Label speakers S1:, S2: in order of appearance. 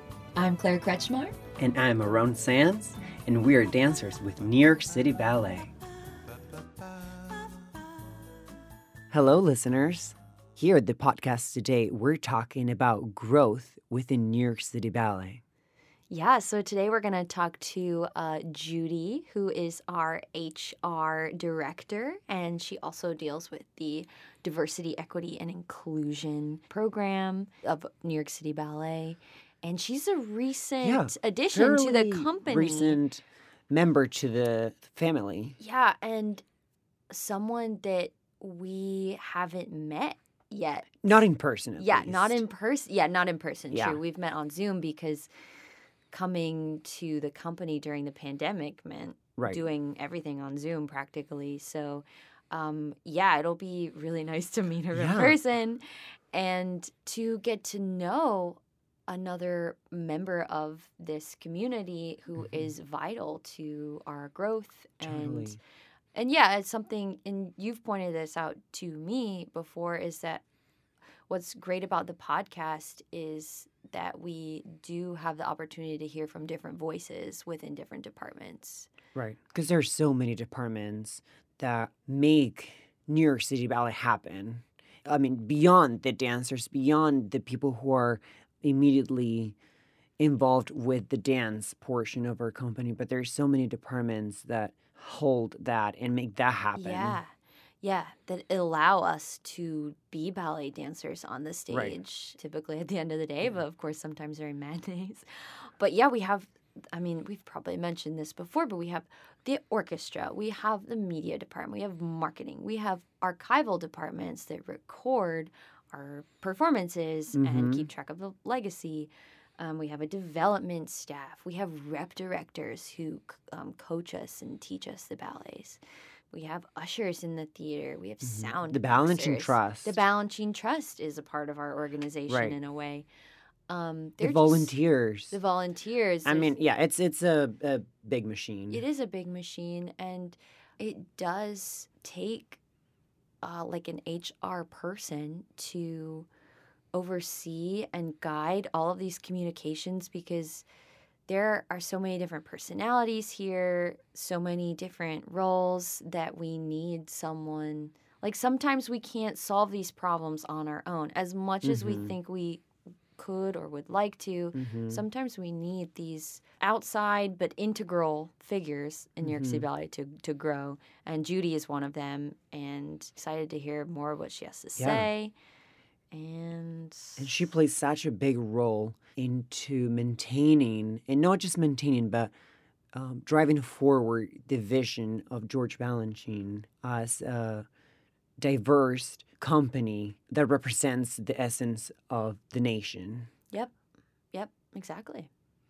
S1: I'm Claire Kretzschmar.
S2: And I'm Aaron Sanz, and we are dancers with New York City Ballet. Hello, listeners. Here at the podcast today, we're talking about growth within New York City Ballet.
S1: Yeah, so today we're going to talk to uh, Judy, who is our HR director, and she also deals with the diversity, equity, and inclusion program of New York City Ballet. And she's a recent
S2: Yeah,
S1: addition to the company.
S2: Recent member to the family.
S1: Yeah, and someone that we haven't met yet.
S2: Not in person. At
S1: yeah, not in person. Yeah, not in person.
S2: Yeah.
S1: True. We've met on Zoom because coming to the company during the pandemic meant
S2: Right.
S1: doing everything on Zoom practically. So, um, yeah, it'll be really nice to meet her in person and to get to know another member of this community who is
S2: Mhm.
S1: vital to our growth and
S2: Totally.
S1: and yeah, it's something, and you've pointed this out to me before, is that what's great about the podcast is that we do have the opportunity to hear from different voices within different departments.
S2: Right. Because there are so many departments that make New York City Ballet happen. I mean, beyond the dancers, beyond the people who are immediately involved with the dance portion of our company, but there's so many departments that hold that and make that happen.
S1: Yeah. Yeah, that allow us to be ballet dancers on the stage,
S2: Right.
S1: typically at the end of the day,
S2: Yeah.
S1: but of course, sometimes during matinees. But yeah, we have, I mean, we've probably mentioned this before, but we have the orchestra, we have the media department, we have marketing, we have archival departments that record our performances and
S2: Mhm.
S1: keep track of the legacy. Um, we have a development staff. We have rep directors who um, coach us and teach us the ballets. We have ushers in the theater. We have
S2: Mhm.
S1: sound.
S2: The Balanchine. Trust.
S1: The Balanchine Trust is a part of our organization
S2: Right.
S1: in a way. Um,
S2: The
S1: just-
S2: volunteers.
S1: the volunteers.
S2: I mean, yeah, it's it's a, a big machine.
S1: it is a big machine, and it does take uh, like an HR person to oversee and guide all of these communications because there are so many different personalities here, so many different roles that we need someone. Like sometimes we can't solve these problems on our own as much as we
S2: Mhm.
S1: think we could or would like to.
S2: Mhm.
S1: Sometimes we need these outside but integral figures in New York City
S2: Mhm.
S1: Ballet to, to grow. And Judy is one of them. And excited to hear more of what she has to
S2: Yeah.
S1: say. And
S2: And she plays such a big role into maintaining, and not just maintaining, but um, driving forward the vision of George Balanchine as a diverse company that represents the essence of the nation.
S1: Yep. Yep. Exactly.